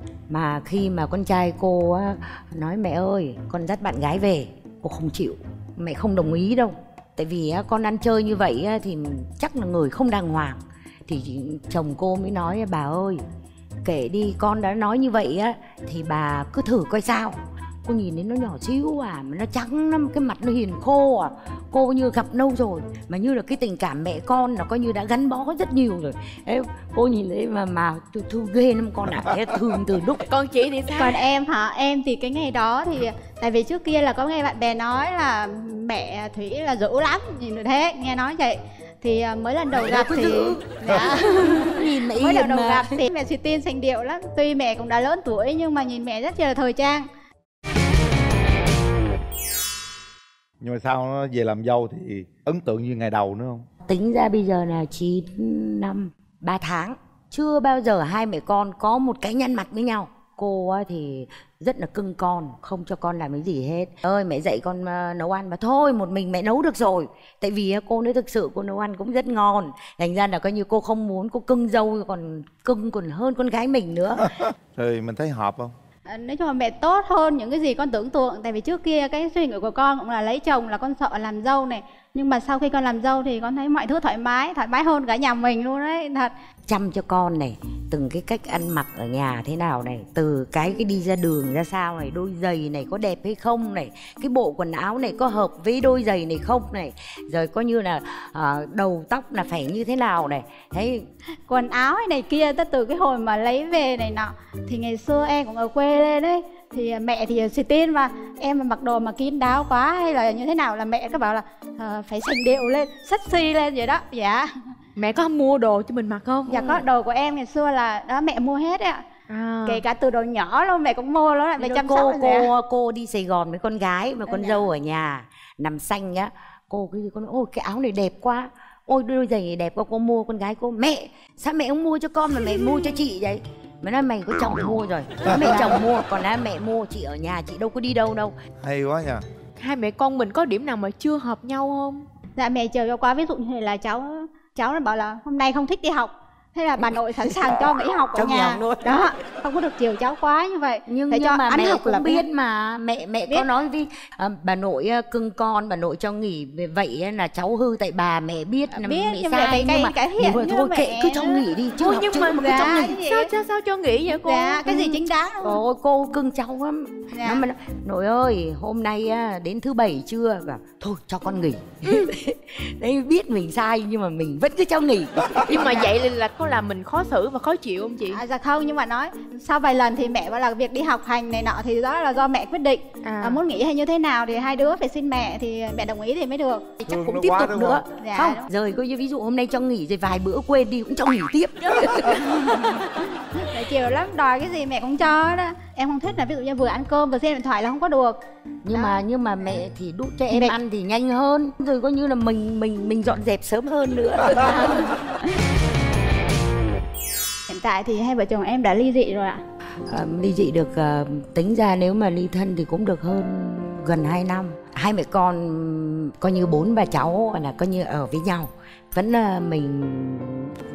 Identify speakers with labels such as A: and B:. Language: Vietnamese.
A: Mà khi mà con trai cô nói, mẹ ơi, con dắt bạn gái về. Cô không chịu. Mẹ không đồng ý đâu. Tại vì con ăn chơi như vậy thì chắc là người không đàng hoàng. Thì chồng cô mới nói, bà ơi, kể đi, con đã nói như vậy á thì bà cứ thử coi sao cô nhìn đến nó nhỏ xíu à mà nó trắng lắm cái mặt nó hiền khô à. Cô như gặp lâu rồi mà như là cái tình cảm mẹ con là coi như đã gắn bó rất nhiều rồi. Đấy, cô nhìn thấy mà mà tôi thương ghê lắm con ạ à. thương từ lúc
B: còn chị thì sao
C: còn em hả? Em thì cái ngày đó thì tại vì trước kia là có nghe bạn bè nói là mẹ thủy là dữ lắm nhìn được thế nghe nói vậy. Thì à, mới lần đầu gặp thì dạ.
A: nhìn mẹ
C: mới lần đầu
A: mà.
C: gặp thì mẹ suy tin xanh điệu lắm. Tuy mẹ cũng đã lớn tuổi nhưng mà nhìn mẹ rất là thời trang
D: nhưng mà sau nó về làm dâu thì ấn tượng như ngày đầu nữa không?
A: Tính ra bây giờ là 9 năm 3 tháng. Chưa bao giờ hai mẹ con có một cái nhăn mặt với nhau. Cô thì rất là cưng con không cho con làm cái gì hết. Ơi mẹ dạy con ờ, nấu ăn mà thôi một mình mẹ nấu được rồi. Tại vì cô nói thực sự cô nấu ăn cũng rất ngon. Thành ra là coi như cô không muốn cô cưng dâu còn cưng còn hơn con gái mình nữa.
D: Rồi mình thấy hợp không
C: Ờ, nói chung là mẹ tốt hơn những cái gì con tưởng tượng. Tại vì trước kia cái suy nghĩ của con cũng là lấy chồng là con sợ làm dâu này nhưng mà sau khi con làm dâu thì con thấy mọi thứ thoải mái thoải mái hơn cả nhà mình luôn đấy thật.
A: Chăm cho con này từng cái cách ăn mặc ở nhà thế nào này từ cái cái đi ra đường ra sao này đôi giày này có đẹp hay không này cái bộ quần áo này có hợp với đôi giày này không này rồi có như là à, đầu tóc là phải như thế nào này. Thấy
C: quần áo này kia tất từ cái hồi mà lấy về này nọ thì ngày xưa em cũng ở quê lên đấy thì mẹ thì xì tin mà em mà mặc đồ mà kín đáo quá hay là như thế nào là mẹ cứ bảo là ờ, phải sành điệu lên sexy lên vậy đó. Dạ.
B: Mẹ có mua đồ cho mình mặc không?
C: Dạ có. Đồ của em ngày xưa là đó mẹ mua hết ạ
B: à.
C: kể cả từ đồ nhỏ luôn mẹ cũng mua luôn lại phải chăm
A: cô
C: sóc
A: cô
C: cô
A: cô đi Sài Gòn với con gái mà con
C: Dạ.
A: dâu ở nhà nằm xanh á. Cô cái gì con nói, ôi cái áo này đẹp quá. Ôi đôi giày này đẹp quá cô mua con gái cô. Mẹ sao mẹ không mua cho con mà mẹ mua cho chị vậy mẹ nói mày có chồng mua rồi. Nói mẹ chồng mua còn là mẹ mua chị ở nhà chị đâu có đi đâu đâu.
D: Hay quá nha
B: hai mẹ con mình có điểm nào mà chưa hợp nhau không?
C: Dạ mẹ chờ cho qua. Ví dụ như là cháu cháu nó bảo là hôm nay không thích đi học thế là bà nội sẵn sàng cho nghỉ học ở nhà
A: luôn.
C: đó không có được chiều cháu quá như vậy
A: nhưng
C: Phải
A: nhưng
C: cho
A: mà
C: ăn
A: mẹ
C: học
A: cũng
C: là
A: biết mà mẹ mẹ có
C: Biết.
A: nói với à, bà nội à, cưng con bà nội cho nghỉ về vậy á là cháu hư tại bà mẹ biết là
C: biết,
A: mẹ
C: nhưng
A: sai
C: cải-
A: nhưng mà
C: cải thiện
A: nhưng mà thôi kệ
C: mẹ.
A: cứ cho nghỉ đi chứ
B: Ôi,
A: học
B: nhưng
A: chứ
B: mà
A: mà cứ cho
C: dạ,
A: nghỉ
C: cái gì?
B: sao sao sao cho nghỉ vậy cô
C: dạ cái gì chính đáng không
A: Ôi cô cưng cháu lắm
C: Dạ.
A: Nó mà nói, Nội ơi hôm nay á, đến thứ bảy chưa Bảo, Thôi cho con nghỉ Đấy biết mình sai nhưng mà mình vẫn cứ cho nghỉ
B: nhưng mà vậy là có làm mình khó xử và khó chịu không chị
C: À, dạ không nhưng mà nói sau vài lần thì mẹ bảo là việc đi học hành này nọ thì đó là do mẹ quyết định
B: À.
C: à. muốn nghỉ hay như thế nào thì hai đứa phải xin mẹ thì mẹ đồng ý thì mới được
A: Chắc
D: Thương
A: cũng tiếp tục nữa
D: không?
C: Dạ,
A: Không
C: đúng.
A: rồi coi như ví dụ hôm nay cho nghỉ rồi vài bữa quên đi cũng cho nghỉ tiếp
C: mẹ chiều lắm đòi cái gì mẹ cũng cho đó em không thích là ví dụ như vừa ăn cơm vừa xem điện thoại là không có được
A: nhưng
C: Đó.
A: mà nhưng mà mẹ thì đút cho em
C: Mẹ-
A: ăn thì nhanh hơn rồi coi như là mình mình mình dọn dẹp sớm hơn nữa
C: tại thì hai vợ chồng em đã ly dị rồi ạ.
A: À, ly dị được à, tính ra nếu mà ly thân thì cũng được hơn gần 2 năm. Hai mẹ con coi như bốn bà cháu là coi như ở với nhau. Vẫn là mình